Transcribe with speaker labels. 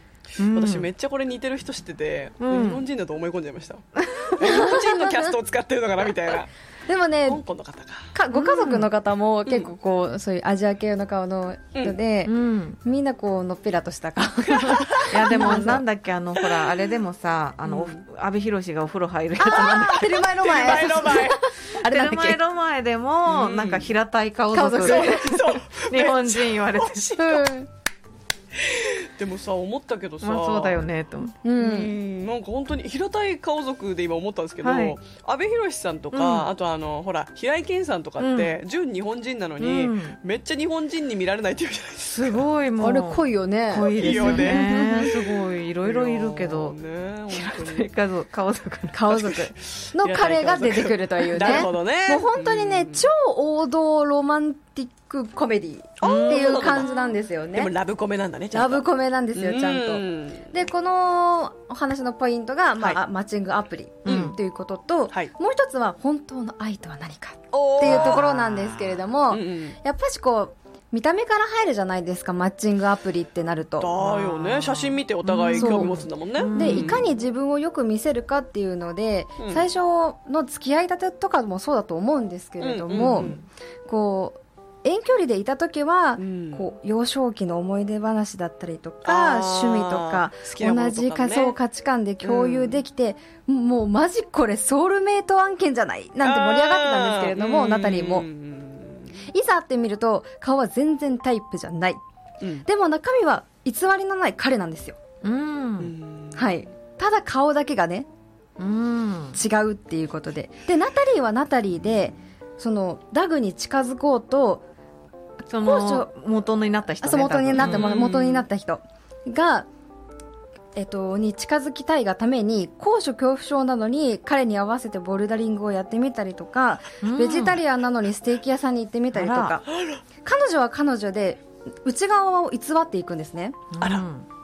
Speaker 1: うん
Speaker 2: 私めっちゃこれ似てる人知ってて日
Speaker 1: うん
Speaker 2: 本人だと思い込んじゃいました日本人のキャストを使ってるのかなみたいな
Speaker 3: でも
Speaker 2: 香
Speaker 3: ね
Speaker 2: 港の方か
Speaker 3: かご家族の方も結構こう、そういうアジア系の顔の人で
Speaker 1: う、ん
Speaker 3: みんなこうのっぺらとした顔
Speaker 1: いや でもなんだっけあのほらあれでもさあの、お阿部寛がお風呂入るやつなん だっ
Speaker 3: テルマエロマエ
Speaker 2: 前の前
Speaker 3: あれなん
Speaker 1: けテル
Speaker 3: だっ
Speaker 1: マエ
Speaker 3: け
Speaker 1: ロマエでも、
Speaker 2: うん
Speaker 1: なんか平たい顔
Speaker 3: 顔
Speaker 1: 族
Speaker 3: 族
Speaker 2: そう
Speaker 1: 日本人言われて
Speaker 3: うん
Speaker 2: でもさ思ったけどさ、
Speaker 1: まあそうだよねと思って
Speaker 2: う
Speaker 3: うん。
Speaker 2: んなんか本当に平たい顔族で今思ったんですけど、
Speaker 1: はい
Speaker 2: 阿部寛さんとか、
Speaker 1: うん
Speaker 2: あとあのほら平井堅さんとかって、純日本人なのに、
Speaker 1: うん
Speaker 2: めっちゃ日本人に見られないっていうじゃないですか。
Speaker 1: すごいもう
Speaker 3: あれ濃いよね。
Speaker 1: 濃いですよね
Speaker 3: いい
Speaker 1: すごいいろいろいるけど
Speaker 2: いやーね
Speaker 1: 平
Speaker 2: 本当
Speaker 1: たい
Speaker 2: に
Speaker 1: 家族顔族の
Speaker 3: 顔族の彼が出てくるというね。
Speaker 2: なるほどね。
Speaker 3: もう本当にね、
Speaker 2: ん
Speaker 3: 超王道ロマンティックコメディっていう感じなんですよ
Speaker 2: でも
Speaker 3: ね。
Speaker 2: ラブコメなんだね。ちゃ
Speaker 3: ラ
Speaker 2: んと
Speaker 3: ブコメなんですよ、ちゃんと。
Speaker 2: う
Speaker 3: でこのお話のポイントが、まあ
Speaker 2: は
Speaker 3: マッチングアプリ
Speaker 1: うん
Speaker 3: ということと、
Speaker 2: はい
Speaker 3: もう一つは本当の愛とは何か
Speaker 2: おー
Speaker 3: っていうところなんですけれども、
Speaker 2: うんうん
Speaker 3: やっぱしこう見た目から入るじゃないですかマッチングアプリってなると。
Speaker 2: だよね。写真見てお互い興味持つんだもんね。
Speaker 1: そう
Speaker 3: で
Speaker 1: うん
Speaker 3: いかに自分をよく見せるかっていうので、
Speaker 2: うん
Speaker 3: 最初の付き合いたてとかもそうだと思うんですけれども、
Speaker 2: うんうんうん
Speaker 3: こう遠距離でいた時は、
Speaker 2: うん
Speaker 3: こう幼少期の思い出話だったりとか
Speaker 2: あー
Speaker 3: 趣味とか
Speaker 2: 好きなもの
Speaker 3: 同
Speaker 2: とかね
Speaker 3: じ仮想価値観で共有できて、もうマジこれソウルメイト案件じゃないなんて盛り上がってたんですけれど
Speaker 2: あ
Speaker 3: も
Speaker 2: ー
Speaker 3: ナタリーも
Speaker 2: うんうん
Speaker 3: いざ会ってみると顔は全然タイプじゃない
Speaker 2: うん
Speaker 3: でも中身は偽りのない彼なんですよ
Speaker 1: うん
Speaker 2: うん
Speaker 3: はいただ顔だけがね
Speaker 1: うん
Speaker 3: 違うっていうことででナタリーはナタリーでそのダグに近づこうと
Speaker 1: そ
Speaker 3: 高
Speaker 1: の元になった人
Speaker 3: あ
Speaker 1: ね
Speaker 3: そう元になった、
Speaker 1: 多分
Speaker 3: 元になった人が、えっと、に近づきたいがために高所恐怖症なのに彼に合わせてボルダリングをやってみたりとか、
Speaker 1: うん
Speaker 3: ベジタリアンなのにステーキ屋さんに行ってみたりと
Speaker 1: あ
Speaker 3: か彼女は彼女で内側を偽っていくんですね
Speaker 2: あら
Speaker 1: うん